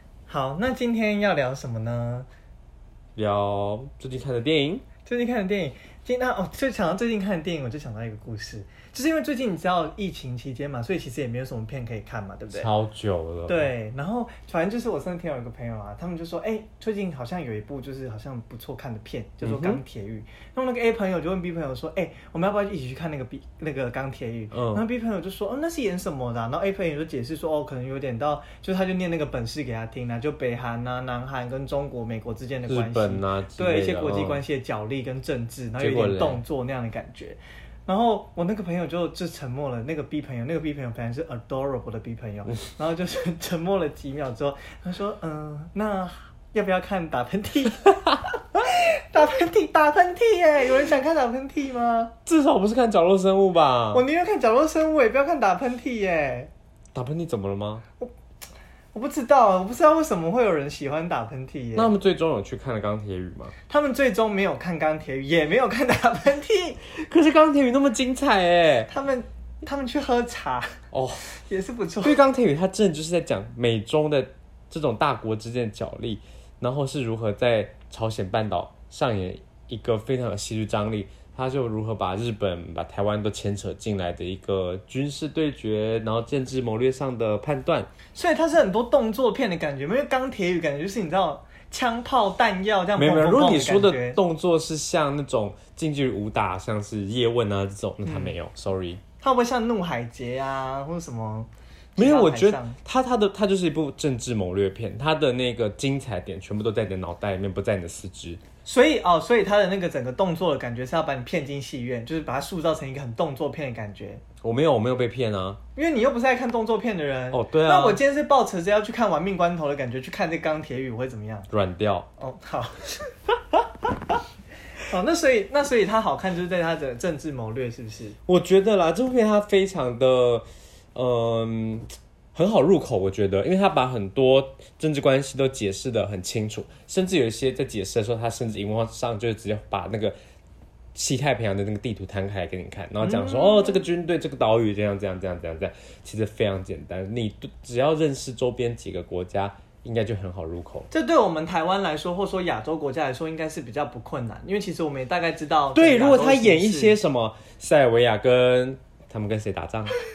好，那今天要聊什么呢？聊最近看的电影。最近看的电影，今天哦，就想到最近看的电影，我就想到一个故事，就是因为最近你知道疫情期间嘛，所以其实也没有什么片可以看嘛，对不对？超久了，，对，然后反正就是我那天有一个朋友啊，他们就说，哎、最近好像有一部就是好像不错看的片，叫做《嗯哼钢铁玉》。那么那个 A 朋友就问 B 朋友说，哎、我们要不要一起去看那个 B 那个钢铁玉？嗯然后 B 朋友就说，哦，那是演什么的啊、然后 A 朋友就解释说，哦，可能有点到，就是他就念那个本事给他听啊，就北韩啊、南韩跟中国、美国之间的日关系。本啊之类的，对一些国际关系，系的角力跟政治，然后有一结果点嘞动作那样的感觉。然后我那个朋友就就沉默了，那个 B 朋友，那个 B 朋友本来是 adorable 的 B 朋 友，然后就是 沉默了几秒之后，他说：“嗯、那要不要看打喷嚏？ 打喷嚏，打喷嚏耶！有人想看打喷嚏吗？嗯至少不是看角落生物吧我？宁愿看角落生物，也不要看打喷嚏耶！打喷嚏怎么了吗？我不知道啊，我不知道为什么会有人喜欢打喷嚏那他耶。们最终有去看了钢铁雨吗？他们最终没有看钢铁雨，也没有看打喷嚏，可是钢铁雨那么精彩哎！他们他们去喝茶。”哦，也是不错因。为钢铁雨它真的就是在讲美中的这种大国之间的角力，然后是如何在朝鲜半岛上演一个非常有戏剧张力，它就如何把日本、把台湾都牵扯进来的一个军事对决，然后政治谋略上的判断。所以它是很多动作片的感觉，因为钢铁雨感觉就是你知道枪炮弹药这样砰砰砰没有没有，如果你说感觉的动作是像那种近距离武打，像是叶问啊这种，那他嗯没有、s o r r y 它会不会像怒海劫啊，或者什么？没有，我觉海得上他他的他就是一部政治谋略片，他的那个精彩点全部都在你的脑袋里面，不在你的四肢。所以哦，所以它的那个整个动作的感觉是要把你骗进戏院，就是把它塑造成一个很动作片的感觉。我没有，我没有被骗啊！因为你又不是爱看动作片的人哦对啊那我今天是抱持着要去看《玩命关头》的感觉去看这《钢铁雨》会怎么样？软掉，哦， 好。哦，那所以那所以它好看就是在它的政治谋略是不是？我觉得啦，这部片它非常的，嗯、很好入口，我觉得，因为它把很多政治关系都解释的很清楚，甚至有一些在解释的时候，它甚至荧幕上就是直接把那个西太平洋的那个地图摊开来给你看，然后讲说、哦，这个军队、这个岛屿这样这样这样这样这样，其实非常简单，你只要认识周边几个国家，应该就很好入口。这对我们台湾来说，或说亚洲国家来说，应该是比较不困难，因为其实我们也大概知道。对，亚如洲果他演一形势些什么塞尔维亚跟他们跟谁打仗？